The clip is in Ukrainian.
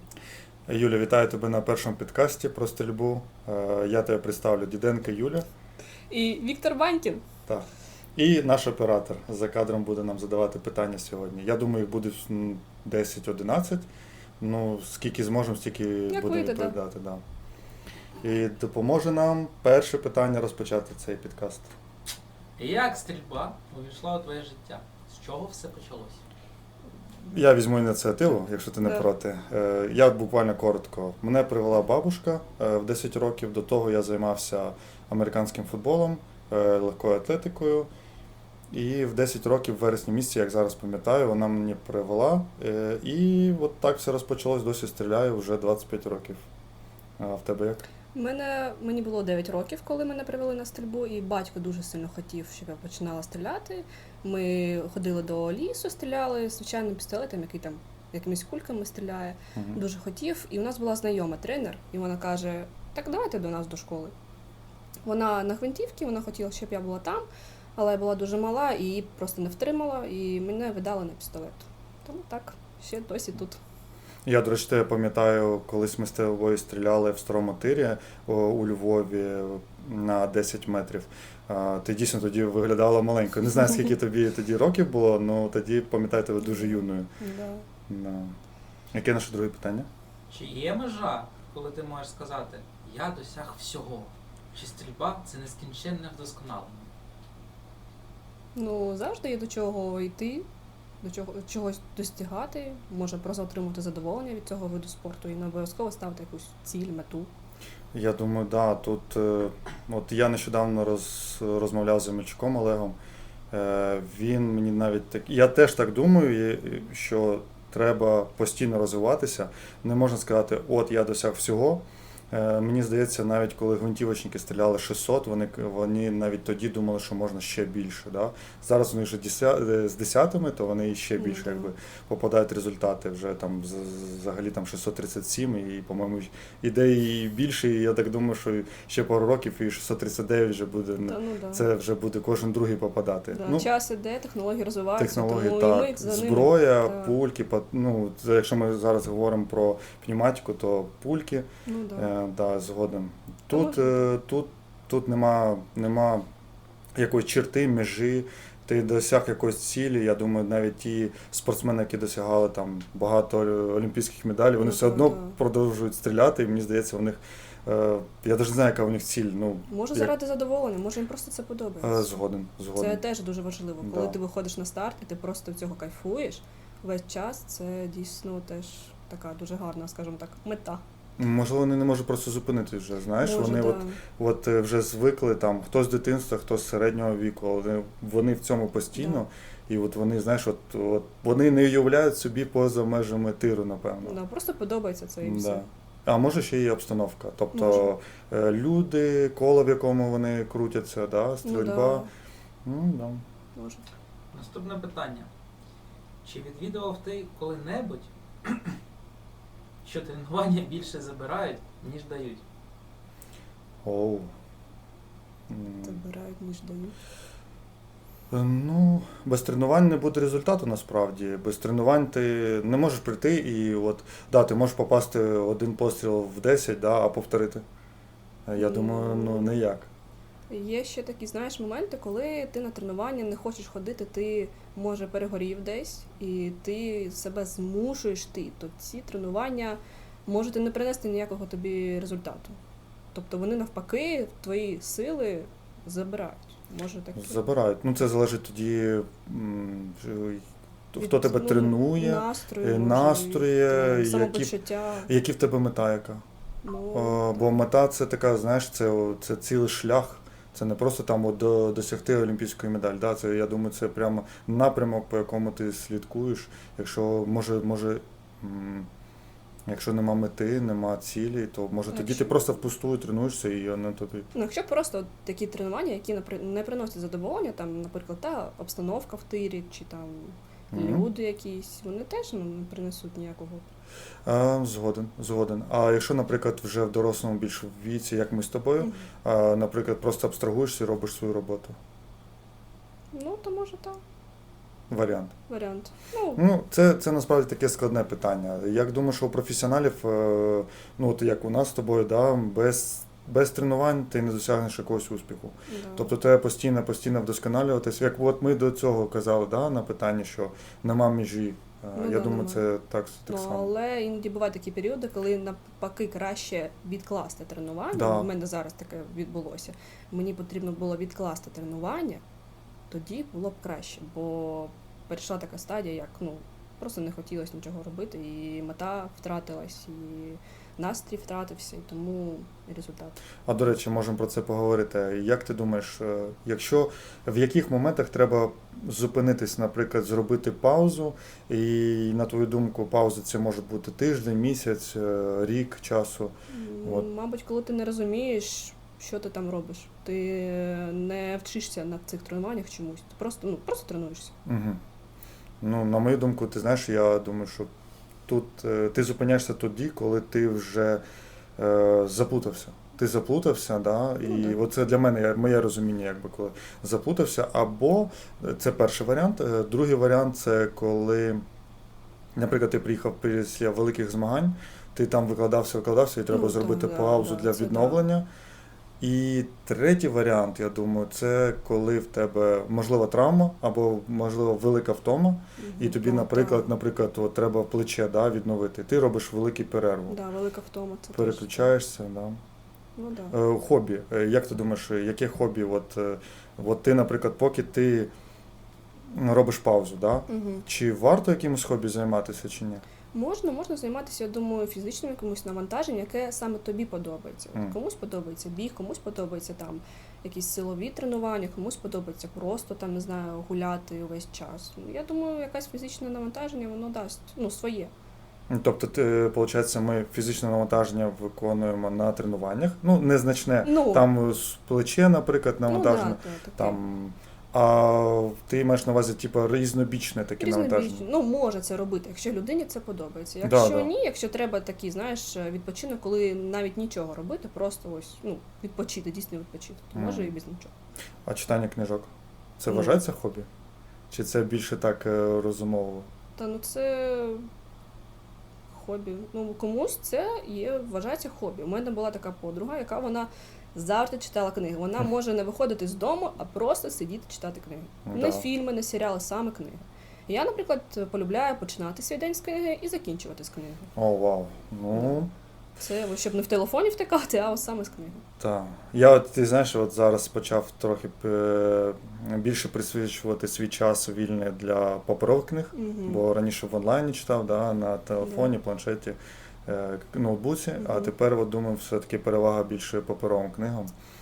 Юля, вітаю тебе на першому підкасті про стрільбу. Е, Я тебе представлю Діденко Юля. І Віктор Ванькін. Так. І наш оператор за кадром буде нам задавати питання сьогодні. Я думаю, їх буде 10-11. Ну, скільки зможемо, стільки будемо вийде, відповідати. Да. І допоможе нам перше питання розпочати цей підкаст. Як стрільба увійшла у твоє життя? З чого все почалось? Я візьму ініціативу, якщо ти не Да. проти. Е, Я буквально коротко. Мене привела бабушка е, в 10 років. До того я займався американським футболом, е, легкою атлетикою. І в 10 років, в вересні місяці, як зараз пам'ятаю, вона мені привела. І от так все розпочалось, досі стріляю вже 25 років. А в тебе як? Мене, мені було 9 років, коли мене привели на стрільбу, і батько дуже сильно хотів, щоб я починала стріляти. Ми ходили до лісу, стріляли звичайним пістолетом, який там якимись кульками стріляє. Мгм. Дуже хотів. І у нас була знайома тренер, і вона каже: Так давайте до нас до школи. Вона на гвинтівці, вона хотіла, щоб я була там, але я була дуже мала і її просто не втримала, і мене видали на пістолет. Тому так, ще досі тут. Я, до речі, пам'ятаю, колись ми з тобою стріляли в старому тирі у Львові на 10 метрів. Ти дійсно тоді виглядала маленькою. Не знаю, скільки тобі тоді років було, але тоді пам'ятаю тебе дуже юною. Да. Да. Яке наше друге питання? Чи є межа, коли ти можеш сказати Я досяг всього? Чи стрільба це нескінченне вдосконалення? Ну, завжди є до чого йти, до чого чогось достигати, може просто отримати задоволення від цього виду спорту і не обов'язково ставити якусь ціль, мету. Я думаю, да, тут е, от я нещодавно роз, розмовляв з Мельчуком Олегом. Е, він мені навіть так. Я теж так думаю, що треба постійно розвиватися. Не можна сказати, от я досяг всього. Е, Мені здається, навіть коли гвинтівочники стріляли 600, вони, вони навіть тоді думали, що можна ще більше. Да? Зараз вони вже деся- е, з десятими, то вони ще Ну, більше якби, попадають результати. Вже там взагалі там 637 і, по-моєму, ідей більше. І я так думаю, що ще пару років і 639 вже буде. Та, ну, да. Це вже буде кожен другий попадати. Да. Ну, Час іде, технології розвиваються, технології, тому так, і ми за ними. зброя, Так. пульки, ну, якщо ми зараз говоримо про пневматику, то пульки. Ну, да. Е, да, згоден. Тут, е, тут, тут нема, нема якоїсь черти, межі. Ти досяг якоїсь цілі. Я думаю, навіть ті спортсмени, які досягали там багато олімпійських медалей, вони Ну, все одно продовжують стріляти, і мені здається, у них. е, Я навіть не знаю, яка у них ціль. Ну, Може як- заради задоволення, може їм просто це е, подобається. згоден. згоден. Це теж дуже важливо. Коли Да. ти виходиш на старт і ти просто від цього кайфуєш весь час, це дійсно теж така дуже гарна, скажімо так, мета. Можливо, вони не можуть просто зупинитись вже. Знаєш, Може, вони да. от, от е, вже звикли там, хто з дитинства, хто з середнього віку, але вони в цьому постійно. І от вони, знаєш, от, от вони не уявляють собі поза межами тиру, напевно. Да, просто подобається це і все. Да. А може ще і обстановка. Тобто Може. е, люди, коло в якому вони крутяться, да, Ну, стрільба. Ну, да. да, може. Наступне питання. Чи відвідував ти коли-небудь, що тренування більше забирають, ніж дають? Оу. Забирають, ніж дають. Е, Ну, без тренувань не буде результату насправді. Без тренувань ти не можеш прийти і от, да, ти можеш попасти один постріл в 10, да, а повторити. Е, Я Ну. думаю, ну ніяк. Є ще такі, знаєш, моменти, коли ти на тренування не хочеш ходити, ти може перегорів десь, і ти себе змушуєш ти. То ці тренування можуть не принести ніякого тобі результату. Тобто вони навпаки твої сили забирають. Може таке. Забирають. Ну, це залежить тоді, хто Від, тебе ну, тренує, настрою, може, настрої, які- які в тебе мета яка. Ну, О, бо мета це така, знаєш, це, це цілий шлях. Це не просто там от, до, досягти олімпійської медалі. Да? Це, я думаю, це прямо напрямок, по якому ти слідкуєш. Якщо може, може, якщо нема мети, нема цілі, то може тоді Якщо- ти просто впустую тренуєшся і не тобі. Ну, якщо просто такі тренування, які не приносять задоволення, там, наприклад, та обстановка в тирі, чи там. Люди якісь, вони теж ну, не принесуть ніякого. А, згоден, згоден. А якщо, наприклад, вже в дорослому більш віці, як ми з тобою, Мгм. а, наприклад, просто абстрагуєшся і робиш свою роботу. Ну, то може так. варіант? Варіант. Ну, Ну, це, це насправді таке складне питання. Як думаю, що у професіоналів, е, ну от як у нас з тобою, да, без, без тренувань ти не досягнеш якогось успіху. да. Тобто треба постійно, постійно вдосконалюватись. Як от ми до цього казали, да, на питанні, що нема межі. Е, Ну Я да, думаю, це так, так Ну, само. але іноді бувають такі періоди, коли навпаки краще відкласти тренування. Да. У мене зараз таке відбулося. Мені потрібно було відкласти тренування, тоді було б краще, бо перейшла така стадія, як ну просто не хотілося нічого робити, і мета втратилась, і настрій втратився, і тому і результат. А до речі, можемо про це поговорити. Як ти думаєш, е, якщо в яких моментах треба зупинитись, наприклад, зробити паузу, і на твою думку, пауза це може бути тиждень, місяць, е, рік часу. От. Мабуть, коли ти не розумієш, що ти там робиш, ти не вчишся на цих тренуваннях чомусь. Ти просто ну просто тренуєшся. Угу. Ну, на мою думку, ти знаєш, я думаю, що тут е, ти зупиняєшся тоді, коли ти вже е, заплутався. Ти заплутався, да, і Ну, оце для мене моє розуміння, якби коли заплутався. Або е, це перший варіант. Е, Другий варіант це коли, наприклад, ти приїхав після великих змагань, ти там викладався, викладався, і треба Ну, зробити так, паузу да, для це да. І третій варіант, я думаю, це коли в тебе можлива травма або можливо велика втома, і тобі, наприклад, наприклад, от, треба плече да, відновити. Ти робиш велику перерву, да, велика втома. Це переключаєшся. Да. Ну да. Е, хобі. Е, Як ти думаєш, яке хобі? От, е, от ти, наприклад, поки ти робиш паузу, да? Угу. чи варто якимось хобі займатися, чи ні? Можна, можна займатися, я думаю, фізичним якимось навантаженням, яке саме тобі подобається. От Комусь подобається біг, комусь подобається там якісь силові тренування, комусь подобається просто там, не знаю, гуляти увесь час. Ну, Я думаю, якесь фізичне навантаження воно дасть ну, своє. Ну, Тобто, ти, виходить, ми фізичне навантаження виконуємо на тренуваннях. Ну, незначне. Ну, Там е, плече, наприклад, навантаження. Ну, да, там, а ти маєш на увазі, типу, різнобічне таке навантаження. Ну, може це робити, якщо людині це подобається. Якщо да. ні, якщо треба такий, знаєш, відпочинок, коли навіть нічого робити, просто ось ну, відпочити, дійсно відпочити, то Мгм. може і без нічого. А читання книжок? Це Ну. вважається хобі? Чи це більше так е, розумово? Та ну це хобі. Ну комусь це є, вважається хобі. У мене була така подруга, яка вона завжди читала книги. Вона може не виходити з дому, а просто сидіти читати книги. Ну, Не фільми, не серіали, саме книги. Я, наприклад, полюбляю починати свій день з книги і закінчувати з книги. О, вау. Ну, Це щоб не в телефоні втикати, а ось саме з книги. так. Я от, ти знаєш, от зараз почав трохи е, більше присвячувати свій час вільний для паперових книг, Угу. бо раніше в онлайні читав, да, на телефоні, планшеті, е, ноутбуці, а тепер от, думаю, все-таки перевага більше паперовим книгам.